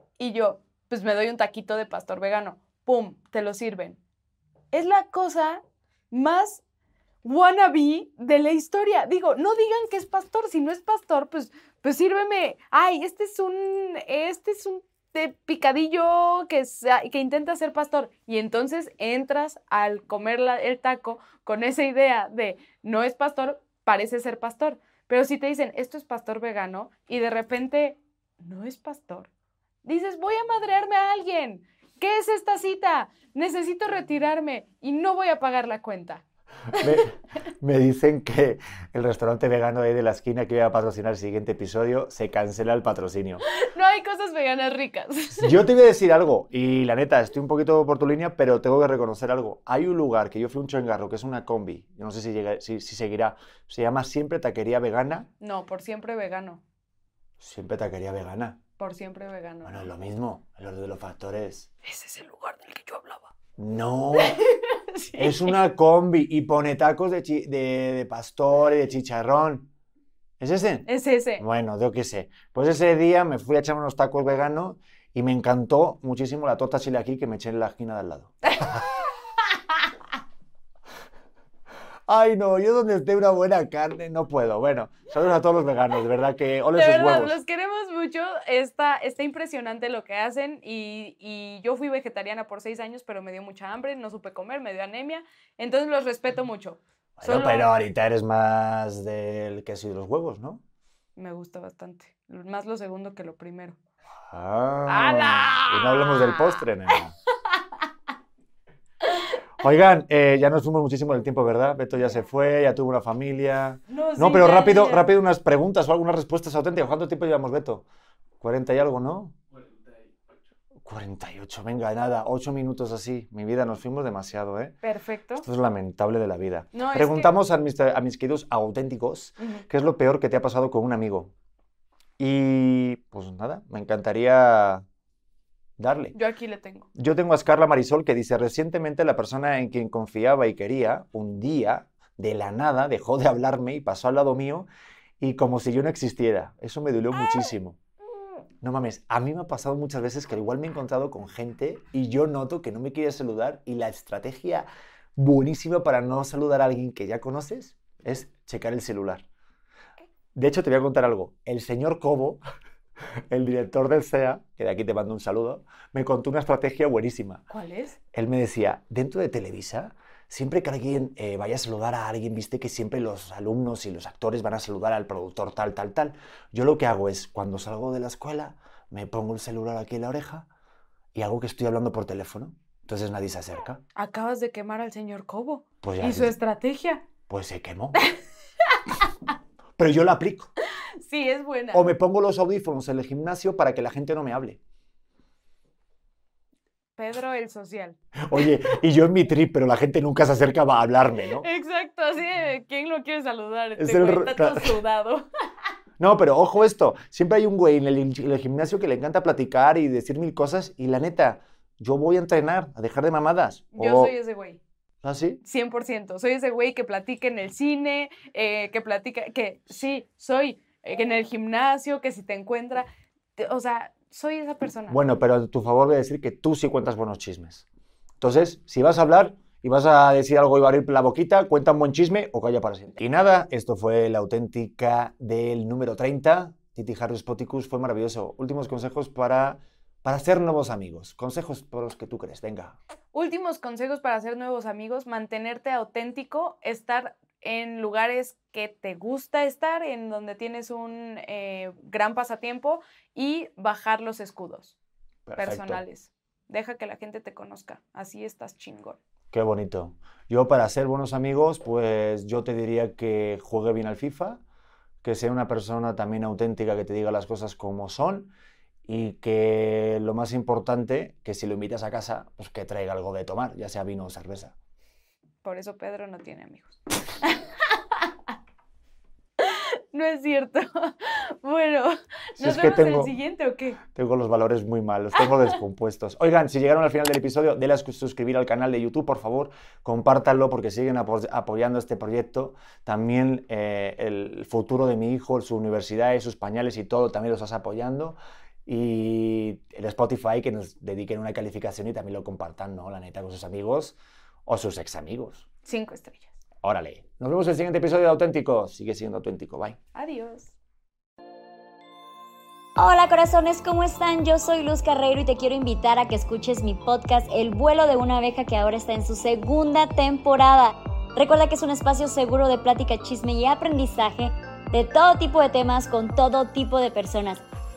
Y yo, pues me doy un taquito de pastor vegano. ¡Pum! Te lo sirven. Es la cosa más wannabe de la historia. Digo, no digan que es pastor. Si no es pastor, pues, pues sírveme. Ay, este es un, este es un de picadillo que, que intenta ser pastor. Y entonces entras al comer el taco con esa idea de no es pastor, parece ser pastor. Pero si te dicen, esto es pastor vegano, y de repente no es pastor, dices, voy a madrearme a alguien. ¿Qué es esta cita? Necesito retirarme y no voy a pagar la cuenta. Me, me dicen que el restaurante vegano ahí de la esquina que iba a patrocinar el siguiente episodio se cancela el patrocinio. No hay cosas veganas ricas. Yo te voy a decir algo, y la neta, estoy un poquito por tu línea, pero tengo que reconocer algo. Hay un lugar que yo fui un chongarro, que es una combi, yo no sé si, llega- si, si seguirá, se llama Siempre Taquería Vegana. No, por siempre vegano. Siempre Taquería Vegana. Por siempre vegano. Bueno, es lo mismo, el orden de los factores. Ese es el lugar del que yo hablaba. No, Sí. es una combi y pone tacos de, chi- de, de pastor y de chicharrón. ¿Es ese? Es ese. Bueno, yo qué sé. Pues ese día me fui a echarme unos tacos veganos y me encantó muchísimo la torta chile aquí que me eché en la esquina de al lado. Ay, no, yo donde esté una buena carne no puedo. Bueno, saludos a todos los veganos, de verdad que ole De sus verdad, huevos. los queremos mucho. Está, está impresionante lo que hacen. Y, y yo fui vegetariana por seis años, pero me dio mucha hambre, no supe comer, me dio anemia. Entonces los respeto mucho. Bueno, Solo- pero ahorita eres más del queso y de los huevos, ¿no? Me gusta bastante. Más lo segundo que lo primero. Ah, ¡Hala! y no hablamos del postre, nena. Oigan, eh, ya nos fuimos muchísimo del tiempo, ¿verdad? Beto ya se fue, ya tuvo una familia. No, No, pero rápido, rápido unas preguntas o algunas respuestas auténticas. ¿Cuánto tiempo llevamos, Beto? 40 y algo, ¿no? 48, venga, nada, 8 minutos así. Mi vida, nos fuimos demasiado, ¿eh? Perfecto. Esto es lamentable de la vida. No, es que- Preguntamos a, mis, a mis queridos auténticos Ujú. qué es lo peor que te ha pasado con un amigo. Y pues nada, me encantaría darle. Yo aquí le tengo. Yo tengo a Scarla Marisol que dice, recientemente la persona en quien confiaba y quería, un día, de la nada, dejó de hablarme y pasó al lado mío y como si yo no existiera. Eso me dolió muchísimo. No mames, a mí me ha pasado muchas veces que igual me he encontrado con gente y yo noto que no me quiere saludar y la estrategia buenísima para no saludar a alguien que ya conoces es checar el celular. De hecho, te voy a contar algo. El señor Cobo, el director del SEA, que de aquí te mando un saludo, me contó una estrategia buenísima. ¿Cuál es? Él me decía, dentro de Televisa, siempre que alguien eh, vaya a saludar a alguien, viste que siempre los alumnos y los actores van a saludar al productor tal, tal, tal. Yo lo que hago es, cuando salgo de la escuela, me pongo el celular aquí en la oreja y hago que estoy hablando por teléfono. Entonces nadie se acerca. Acabas de quemar al señor Cobo. Pues ya ¿Y su estrategia? pues se quemó. Pero yo la aplico. Sí, es buena. O me pongo los audífonos en el gimnasio para que la gente no me hable. Pedro el social. Oye, y yo en mi trip, pero la gente nunca se acerca a hablarme, ¿no? Exacto, así de, ¿quién lo quiere saludar? Es Este el todo sudado. No, pero ojo esto, siempre hay un güey en el, en el gimnasio que le encanta platicar y decir mil cosas y la neta, yo voy a entrenar, a dejar de mamadas. Yo O- soy ese güey. ¿Ah, sí? 100%. Soy ese güey que platica en el cine, eh, que platica, que sí, soy en el gimnasio, que si te encuentra, te- o sea, soy esa persona. Bueno, pero a tu favor voy a decir que tú sí cuentas buenos chismes. Entonces, si vas a hablar y vas a decir algo y va a abrir la boquita, cuenta un buen chisme o calla para siempre. Y nada, esto fue la auténtica del número 30. Titi Harris Poticus fue maravilloso. Últimos consejos para, para hacer nuevos amigos. Consejos por los que tú crees. Venga. Últimos consejos para hacer nuevos amigos, mantenerte auténtico, estar en lugares que te gusta estar, en donde tienes un eh, gran pasatiempo y bajar los escudos Perfecto. personales. Deja que la gente te conozca, así estás chingón. Qué bonito. Yo para ser buenos amigos, pues yo te diría que juegue bien al FIFA, que sea una persona también auténtica, que te diga las cosas como son y que lo más importante, que si lo invitas a casa, pues que traiga algo de tomar, ya sea vino o cerveza. Por eso Pedro no tiene amigos. no es cierto. Bueno, Si ¿nos que vemos en el siguiente o qué? Tengo los valores muy malos, tengo descompuestos. Oigan, si llegaron al final del episodio, denle a suscribir al canal de YouTube, por favor, compártanlo porque siguen apo- apoyando este proyecto. También eh, el futuro de mi hijo, su universidad sus pañales y todo, también lo estás apoyando. Y el Spotify, que nos dediquen una calificación y también lo compartan, ¿no? La neta, con sus amigos o sus ex amigos. Cinco estrellas. Órale. Nos vemos en el siguiente episodio de Auténtico. Sigue siendo auténtico. Bye. Adiós. Hola corazones, ¿cómo están? Yo soy Luz Carreiro y te quiero invitar a que escuches mi podcast El vuelo de una abeja que ahora está en su segunda temporada. Recuerda que es un espacio seguro de plática, chisme y aprendizaje de todo tipo de temas con todo tipo de personas.